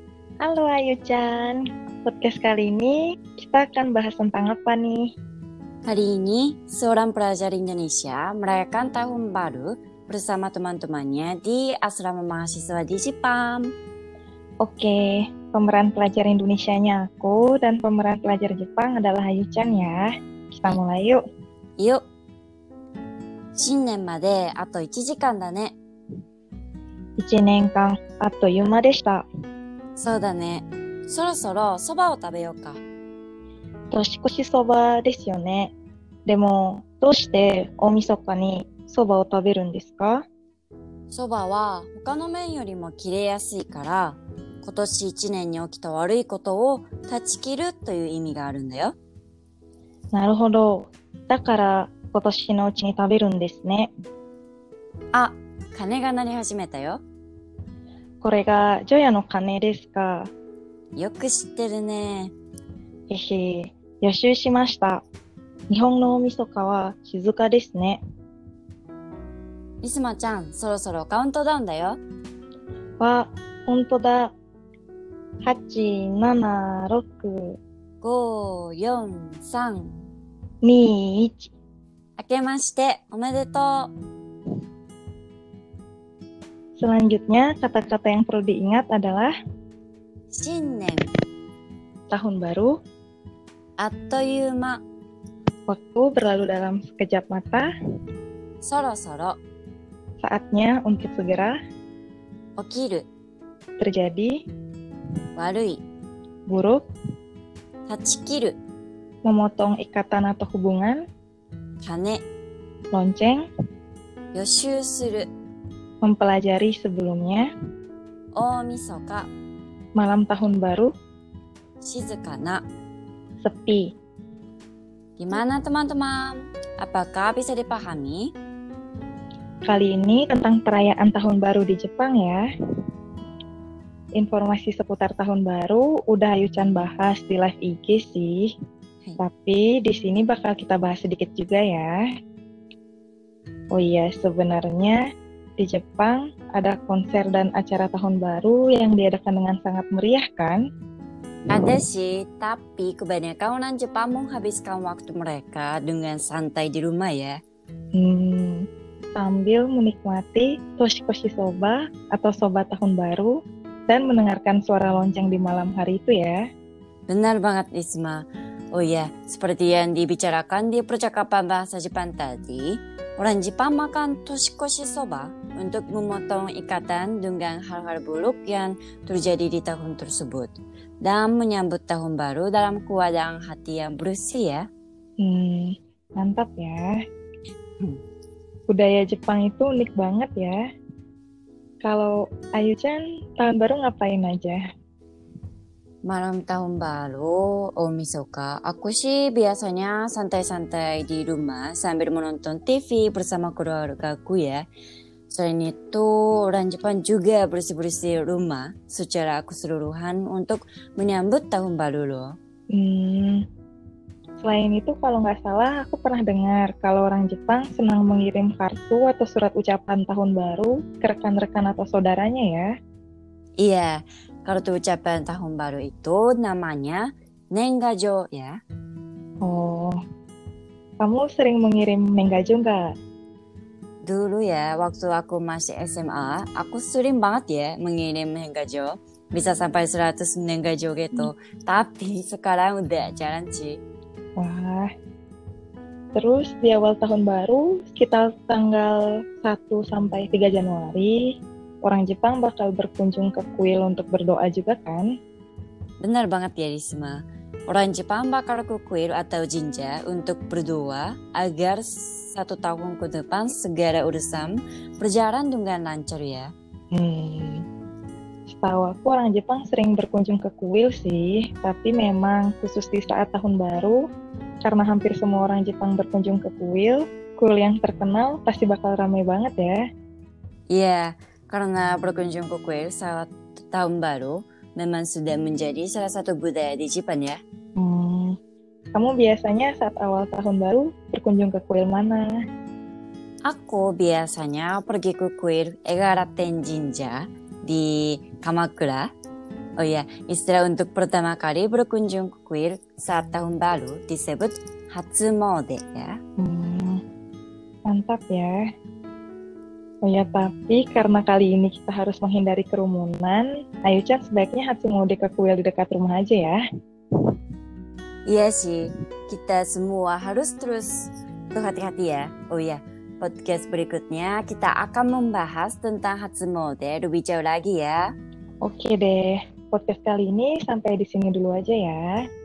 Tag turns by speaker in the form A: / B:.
A: Halo Ayu Chan, podcast kali ini kita akan bahas tentang apa nih?
B: Hari ini, seorang pelajar Indonesia merayakan tahun baru bersama teman-temannya di asrama mahasiswa di Jepang.
A: Oke, pemeran pelajar Indonesianya aku dan pemeran pelajar Jepang adalah Ayu Chan ya. Kita mulai yuk.
B: よっ新年まであと1時間だね。
A: 1年間あっという間でした。
B: そうだね。そろそろそばを食べようか。
A: 年越しそばですよね。でも、どうして大晦日にそばを食べるんですか
B: そばは他の麺よりも切れやすいから、今年1年に起きた悪いことを断ち切るという意味があるんだよ。
A: なるほど。だから今年のうちに食べるんですね。
B: あ、鐘が鳴り始めたよ。
A: これが除夜の鐘ですか。
B: よく知ってるね。
A: へへ、予習しました。日本の大晦日は静かですね。
B: リスマちゃん、そろそろカウントダウンだよ。
A: わ、ほんとだ。8、7、6、
B: 5、4、3。
A: 2、1。
B: 明けまして、おめでと
A: Selanjutnya, kata-kata yang perlu diingat adalah
B: う。新年、
A: tahun baru,
B: あっという間、
A: waktu berlalu dalam sekejap mata,
B: そろそろ、
A: saatnya untuk segera
B: 起きる、
A: terjadi,
B: 悪い、
A: buruk,
B: 断ち切る、
A: memotong ikatan atau hubungan,
B: 鐘、
A: lonceng,
B: 予習する、
A: mempelajari sebelumnya,
B: 大晦日、
A: malam tahun baru,
B: 静かな。
A: sepi,
B: Gimana teman-teman? Apakah bisa dipahami?
A: Kali ini tentang perayaan tahun baru di Jepang ya. Informasi seputar tahun baru udah Ayu Chan bahas di live IG sih.
B: Hai.
A: Tapi di sini bakal kita bahas sedikit juga ya. Oh iya, sebenarnya di Jepang ada konser dan acara tahun baru yang diadakan dengan sangat meriah kan?
B: Ada sih, tapi kebanyakan orang Jepang menghabiskan waktu mereka dengan santai di rumah ya.
A: Hmm, sambil menikmati toshikoshi soba atau soba tahun baru dan mendengarkan suara lonceng di malam hari itu ya.
B: Benar banget Isma. Oh iya, seperti yang dibicarakan di percakapan bahasa Jepang tadi, orang Jepang makan toshikoshi soba untuk memotong ikatan dengan hal-hal buruk yang terjadi di tahun tersebut dan menyambut tahun baru dalam keadaan hati yang bersih ya.
A: Hmm, mantap ya.
B: Hmm.
A: Budaya Jepang itu unik banget ya. Kalau Ayu-chan, tahun baru ngapain aja?
B: Malam tahun baru, Omisoka, aku sih biasanya santai-santai di rumah sambil menonton TV bersama keluargaku ya. Selain itu, orang Jepang juga bersih-bersih rumah secara keseluruhan untuk menyambut tahun baru loh.
A: Hmm, selain itu kalau nggak salah aku pernah dengar kalau orang Jepang senang mengirim kartu atau surat ucapan tahun baru ke rekan-rekan atau saudaranya ya.
B: Iya, kartu ucapan tahun baru itu namanya Nengajo ya.
A: Oh, kamu sering mengirim menggajo nggak?
B: Dulu ya, waktu aku masih SMA, aku sering banget ya mengirim menggajo. Bisa sampai 100 menggajo gitu. Tapi sekarang udah jarang sih.
A: Wah. Terus di awal tahun baru, sekitar tanggal 1 sampai 3 Januari, orang Jepang bakal berkunjung ke kuil untuk berdoa juga kan?
B: Benar banget ya Risma. Orang Jepang bakal ke kuil atau jinja untuk berdoa agar satu tahun ke depan segala urusan berjalan dengan lancar ya.
A: Hmm. Setahu aku orang Jepang sering berkunjung ke kuil sih, tapi memang khusus di saat tahun baru, karena hampir semua orang Jepang berkunjung ke kuil, kuil yang terkenal pasti bakal ramai banget ya.
B: Iya, karena berkunjung ke kuil saat tahun baru memang sudah menjadi salah satu budaya di Jepang ya.
A: Hmm. Kamu biasanya saat awal tahun baru berkunjung ke kuil mana?
B: Aku biasanya pergi ke kuil Egaraten Jinja di Kamakura. Oh ya, istilah untuk pertama kali berkunjung ke kuil saat tahun baru disebut Hatsumode ya.
A: Hmm, mantap ya. Oh ya, tapi karena kali ini kita harus menghindari kerumunan, Ayu-chan sebaiknya Hatsumode ke kuil di dekat rumah aja ya.
B: Iya sih, kita semua harus terus berhati-hati ya. Oh ya, podcast berikutnya kita akan membahas tentang Hatsumode lebih jauh lagi ya.
A: Oke deh, podcast kali ini sampai di sini dulu aja ya.